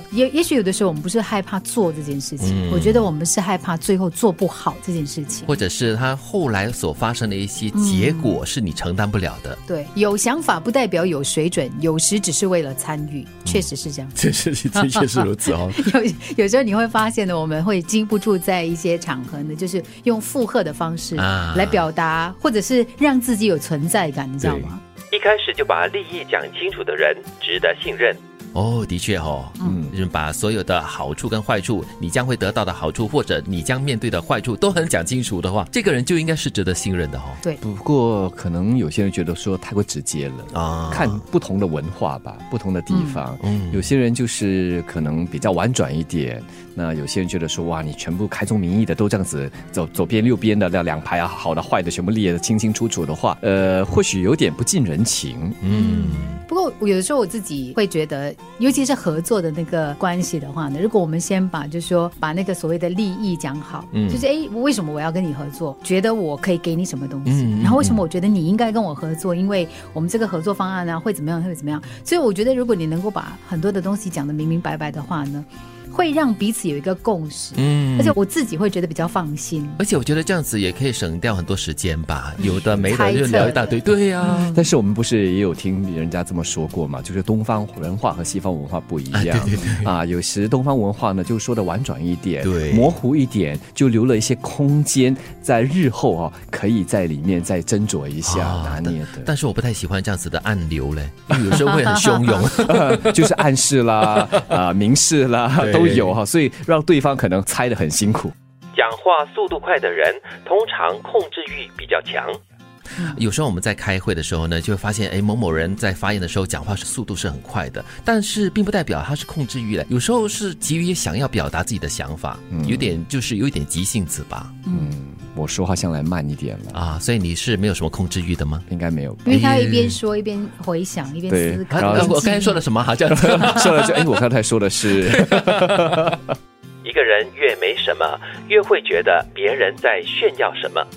也也许有的时候我们不是害怕做这件事情，嗯我觉得我们是害怕最后做不好这件事情。或者是他后来所发生的一些结果是你承担不了的。对，有想法不代表有水准，有时只是为了参与，确实是这样。确实，的确是如此哦。 有有时候你会发现呢，我们会禁不住在一些场合呢，就是用附和的方式啊来表达，或者是让自己有存在感，你知道吗？一开始就把利益讲清楚的人值得信任。哦，的确哦，嗯，就是把所有的好处跟坏处，你将会得到的好处或者你将面对的坏处都很讲清楚的话，这个人就应该是值得信任的哦。对， 不过可能有些人觉得说太过直接了。啊，看不同的文化吧，不同的地方，嗯有些人就是可能比较婉转一点，那有些人觉得说哇，你全部开宗明义的都这样子，走左边右边的那两排啊，好的坏的全部列得清清楚楚的话，呃，或许有点不近人情。嗯，不过我有的时候我自己会觉得，尤其是合作的那个关系的话呢，如果我们先把就是说把那个所谓的利益讲好，嗯就是诶，为什么我要跟你合作？觉得我可以给你什么东西？嗯嗯然后为什么我觉得你应该跟我合作？因为我们这个合作方案呢、啊会怎么样会怎么样？所以我觉得如果你能够把很多的东西讲得明明白白的话呢，会让彼此有一个共识，嗯哎而且我自己会觉得比较放心。而且我觉得这样子也可以省掉很多时间吧，有的没猜的测就聊一大堆。对呀、但是我们不是也有听人家这么说过嘛？就是东方文化和西方文化不一样啊对有时东方文化呢就说的婉转一点，对模糊一点，就留了一些空间，在日后啊、可以在里面再斟酌一下、啊拿捏的。但是我不太喜欢这样子的暗流嘞，因为有时候会很汹涌。 就是暗示啦，啊、明示啦对都有哈，所以让对方可能猜的很辛苦。讲话速度快的人，通常控制欲比较强。有时候我们在开会的时候呢，就会发现，哎，某某人在发言的时候讲话是速度是很快的，但是并不代表他是控制欲嘞，有时候是急于想要表达自己的想法，嗯有点就是有一点急性子吧。我说话向来慢一点了，啊，所以你是没有什么控制欲的吗？应该没有 吧因为他一边说一边回想，一边对思考啊，然后我刚才说了什么？好像 说了就哎，我刚才说的是。一个人越没什么，越会觉得别人在炫耀什么。